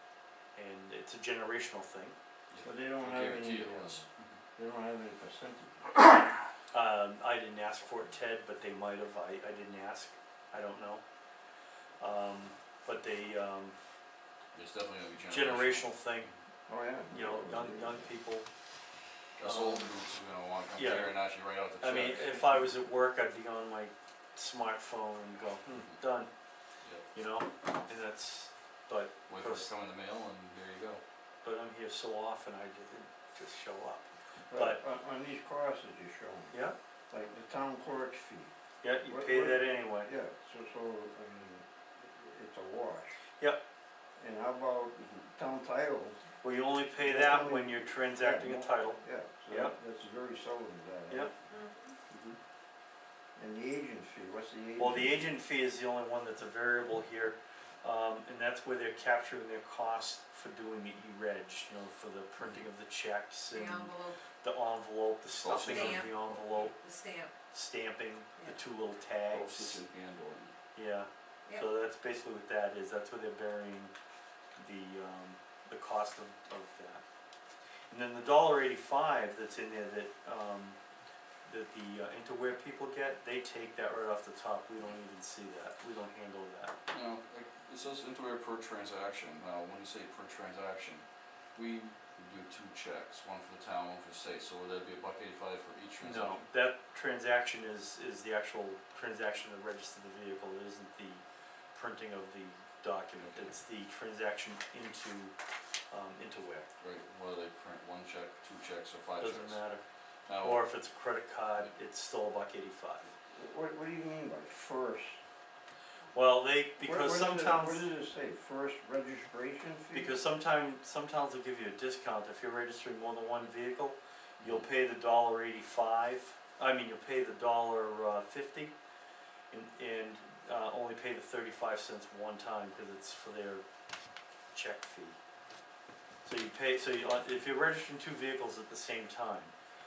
and it's a generational thing. But they don't I have guarantee any, it uh, was. they don't have any percentage. Um, I didn't ask for it, Ted, but they might have, I, I didn't ask, I don't know. Um, but they, um, It's definitely gonna be generational generational. thing, Oh, yeah. you know, young, young people. Us old dudes are gonna wanna come Yeah. here and actually write out the I check. mean, if I was at work, I'd be on my smartphone and go, hmm, done, Yep, you know, and that's, but, Wait for it to come in the mail and there you go. but I'm here so often, I didn't just show up. But on, on these crosses you show me, Yeah, like the town clerk's fee, yeah, you What- pay what- that anyway. yeah, so, so, I mean, it's a wash. Yep. And how about town title, Well, you only pay That's that only- when you're transacting a Yeah. title. yeah, so Yep. that- that's very seldom that. Yep. And the agent fee, what's the agent? Well, the agent fee is the only one that's a variable here, um, and that's where they're capturing their cost for doing the E-reg, you know, for the printing of the checks The and envelope, the envelope, the stuffing of Stamp. the envelope, the stamp, stamping, the Yeah. two little tags. Yeah, Yep. so that's basically what that is, that's where they're burying the, um, the cost of, of that. And then the dollar eighty-five that's in there that, um, that the uh, interware people get, they take that right off the top, we don't even see that, we don't handle that. You know, like, it says interware per transaction, now, when you say per transaction, we do two checks, one for the town, one for the state, so would that be a buck eighty-five for each No, transaction? that transaction is, is the actual transaction to register the vehicle, it isn't the printing of the document, Okay. it's the transaction into, um, into where, Right, whether they print one check, two checks, or five doesn't checks. matter. Now, Or if it's a credit card, it's still a buck eighty-five. What, what do you mean by first? Well, they, Where- because where some does it- towns, Where does it say, first registration fee? because sometime, some towns will give you a discount, if you're registering more than one vehicle, you'll pay the dollar eighty-five, I mean, you'll pay the dollar uh, fifty, and, and, uh, only pay the thirty-five cents one time, cause it's for their check fee. So you pay, so you, uh, if you're registering two vehicles at the same time,